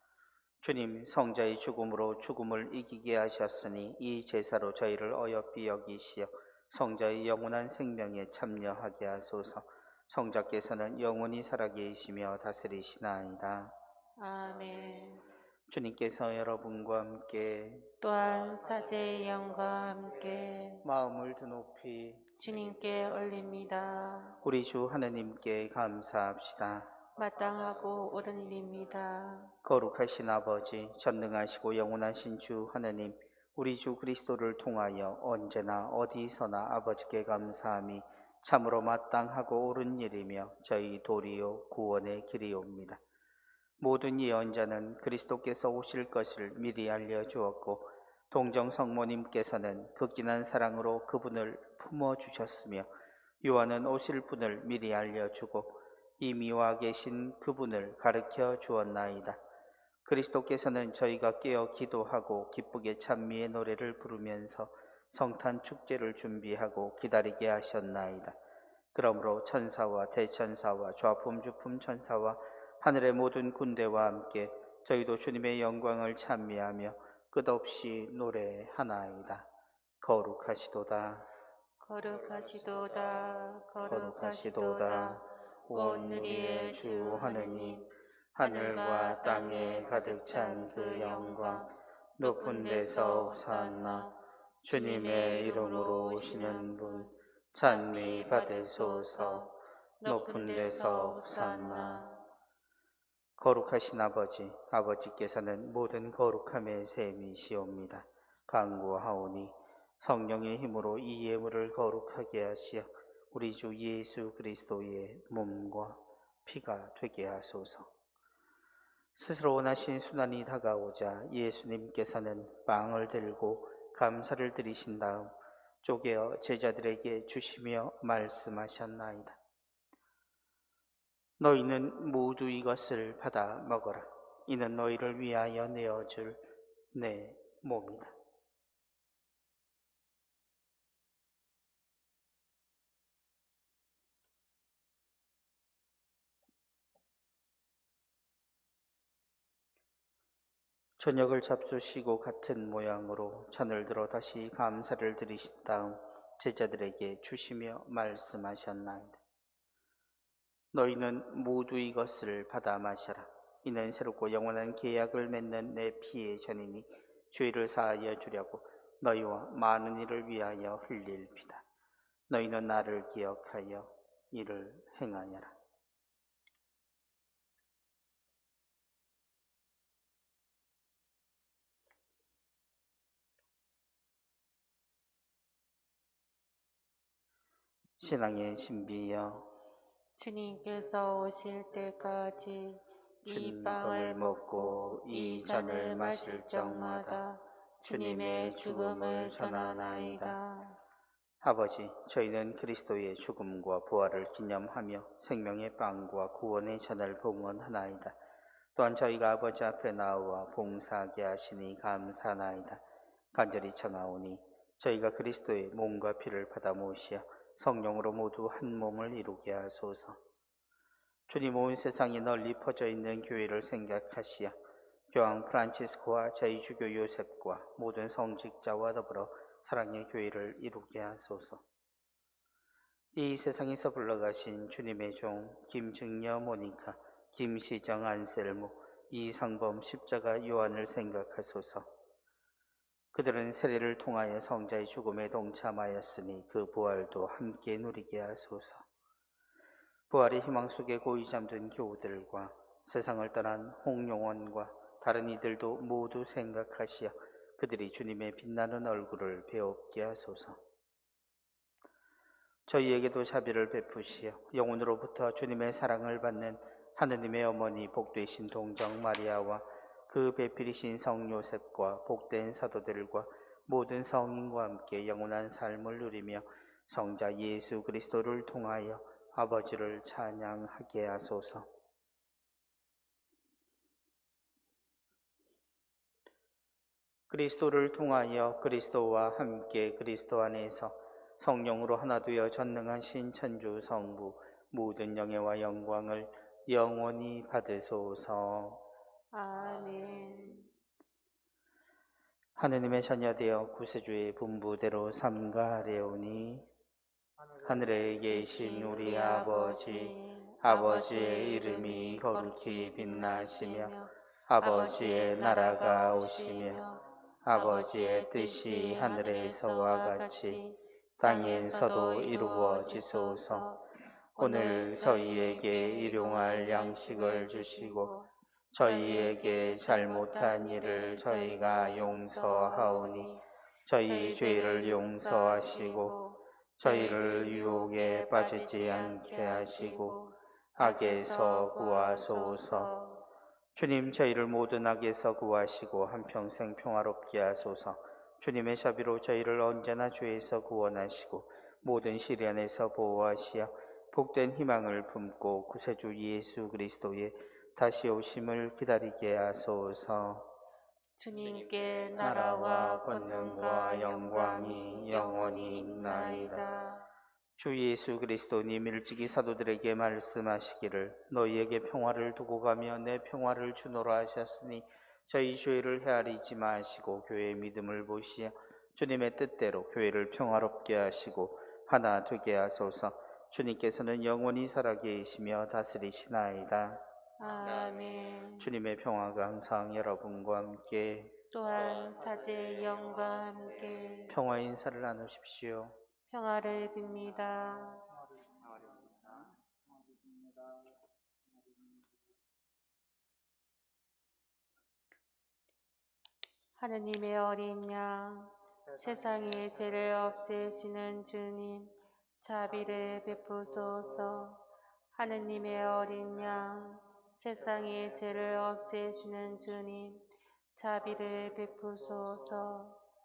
주님 성자의 죽음으로 죽음을 이기게 하셨으니 이 제사로 저희를 어여삐 여기시어 성자의 영원한 생명에 참여하게 하소서 성자께서는 영원히 살아계시며 다스리시나이다. 아멘. 주님께서 여러분과 함께 또한 사제의 영과 함께 마음을 드높이 주님께 올립니다. 우리 주 하느님께 감사합시다. 마땅하고 옳은 일입니다. 거룩하신 아버지, 전능하시고 영원하신 주 하느님, 우리 주 그리스도를 통하여 언제나 어디서나 아버지께 감사함이 참으로 마땅하고 옳은 일이며 저희 도리요 구원의 길이옵니다. 모든 예언자는 그리스도께서 오실 것을 미리 알려주었고 동정 성모님께서는 극진한 사랑으로 그분을 품어 주셨으며 요한은 오실 분을 미리 알려주고 이미 와 계신 그분을 가르쳐 주었나이다. 그리스도께서는 저희가 깨어 기도하고 기쁘게 찬미의 노래를 부르면서 성탄 축제를 준비하고 기다리게 하셨나이다. 그러므로 천사와 대천사와 좌품 주품 천사와 하늘의 모든 군대와 함께 저희도 주님의 영광을 찬미하며 끝없이 노래하나이다. 거룩하시도다. 거룩하시도다. 거룩하시도다. 오늘의 주 하느님 하늘과 땅에 가득 찬 그 영광 높은 데서 옵산나 주님의 이름으로 오시는 분 찬미 받으소서. 높은 데서 옵산나. 거룩하신 아버지 아버지께서는 모든 거룩함의 셈이시옵니다. 강구하오니 성령의 힘으로 이 예물을 거룩하게 하시어 우리 주 예수 그리스도의 몸과 피가 되게 하소서. 스스로 원하신 순환이 다가오자 예수님께서는 빵을 들고 감사를 드리신 다음 쪼개어 제자들에게 주시며 말씀하셨나이다. 너희는 모두 이것을 받아 먹어라. 이는 너희를 위하여 내어줄 내 몸이다. 저녁을 잡수시고 같은 모양으로 잔을 들어 다시 감사를 드리신 다음 제자들에게 주시며 말씀하셨나이다. 너희는 모두 이것을 받아 마셔라. 이는 새롭고 영원한 계약을 맺는 내 피의 전이니 죄를 사하여 주려고 너희와 많은 이를 위하여 흘릴 피다. 너희는 나를 기억하여 이를 행하여라. 신앙의 신비여 주님께서 오실 때까지 이 주님 빵을 먹고 이 잔을 마실 적마다 주님의 죽음을 전하나이다. 아버지, 저희는 그리스도의 죽음과 부활을 기념하며 생명의 빵과 구원의 잔을 봉헌하나이다. 또한 저희가 아버지 앞에 나와 봉사하게 하시니 감사하나이다. 간절히 청하오니 저희가 그리스도의 몸과 피를 받아 모시어 성령으로 모두 한 몸을 이루게 하소서. 주님 온 세상에 널리 퍼져 있는 교회를 생각하시어 교황 프란치스코와 저희 주교 요셉과 모든 성직자와 더불어 사랑의 교회를 이루게 하소서. 이 세상에서 불러가신 주님의 종 김증녀 모니카, 김시정 안셀모, 이상범 십자가 요한을 생각하소서. 그들은 세례를 통하여 성자의 죽음에 동참하였으니 그 부활도 함께 누리게 하소서. 부활의 희망 속에 고이 잠든 교우들과 세상을 떠난 홍용원과 다른 이들도 모두 생각하시어 그들이 주님의 빛나는 얼굴을 배웁게 하소서. 저희에게도 자비를 베푸시어 영혼으로부터 주님의 사랑을 받는 하느님의 어머니 복되신 동정 마리아와 그 배필이신 성 요셉과 복된 사도들과 모든 성인과 함께 영원한 삶을 누리며 성자 예수 그리스도를 통하여 아버지를 찬양하게 하소서. 그리스도를 통하여 그리스도와 함께 그리스도 안에서 성령으로 하나 되어 전능하신 천주 성부 모든 영예와 영광을 영원히 받으소서. 아멘. 하느님의 자녀되어 구세주의 분부대로 삼가하려오니 하늘에 계신 우리 아버지 아버지의 이름이 거룩히 빛나시며 아버지의 나라가 오시며 아버지의 뜻이 하늘에서와 같이 땅에서도 이루어지소서 오늘 저희에게 일용할 양식을 주시고 저희에게 잘못한 일을 저희가 용서하오니 저희 죄를 용서하시고 저희를 유혹에 빠지지 않게 하시고 악에서 구하소서. 주님 저희를 모든 악에서 구하시고 한평생 평화롭게 하소서. 주님의 자비로 저희를 언제나 죄에서 구원하시고 모든 시련에서 보호하시어 복된 희망을 품고 구세주 예수 그리스도의 다시 오심을 기다리게 하소서. 주님께 나라와 권능과 영광이 영원히 있나이다. 주 예수 그리스도님 일찍이 사도들에게 말씀하시기를 너희에게 평화를 두고 가며 내 평화를 주노라 하셨으니 저희 죄를 헤아리지 마시고 교회의 믿음을 보시어 주님의 뜻대로 교회를 평화롭게 하시고 하나 되게 하소서 주님께서는 영원히 살아계시며 다스리시나이다 아멘. 주님의 평화가 항상 여러분과 함께 또한 사제의 영과 함께 평화 인사를 나누십시오 평화를 빕니다. 하느님의 어린 양, 세상의 죄를 없애시는 주님, 자비를 베푸소서. 하느님의 어린 양, 세상의 죄를 없애시는 주님, 자비를 베푸소서.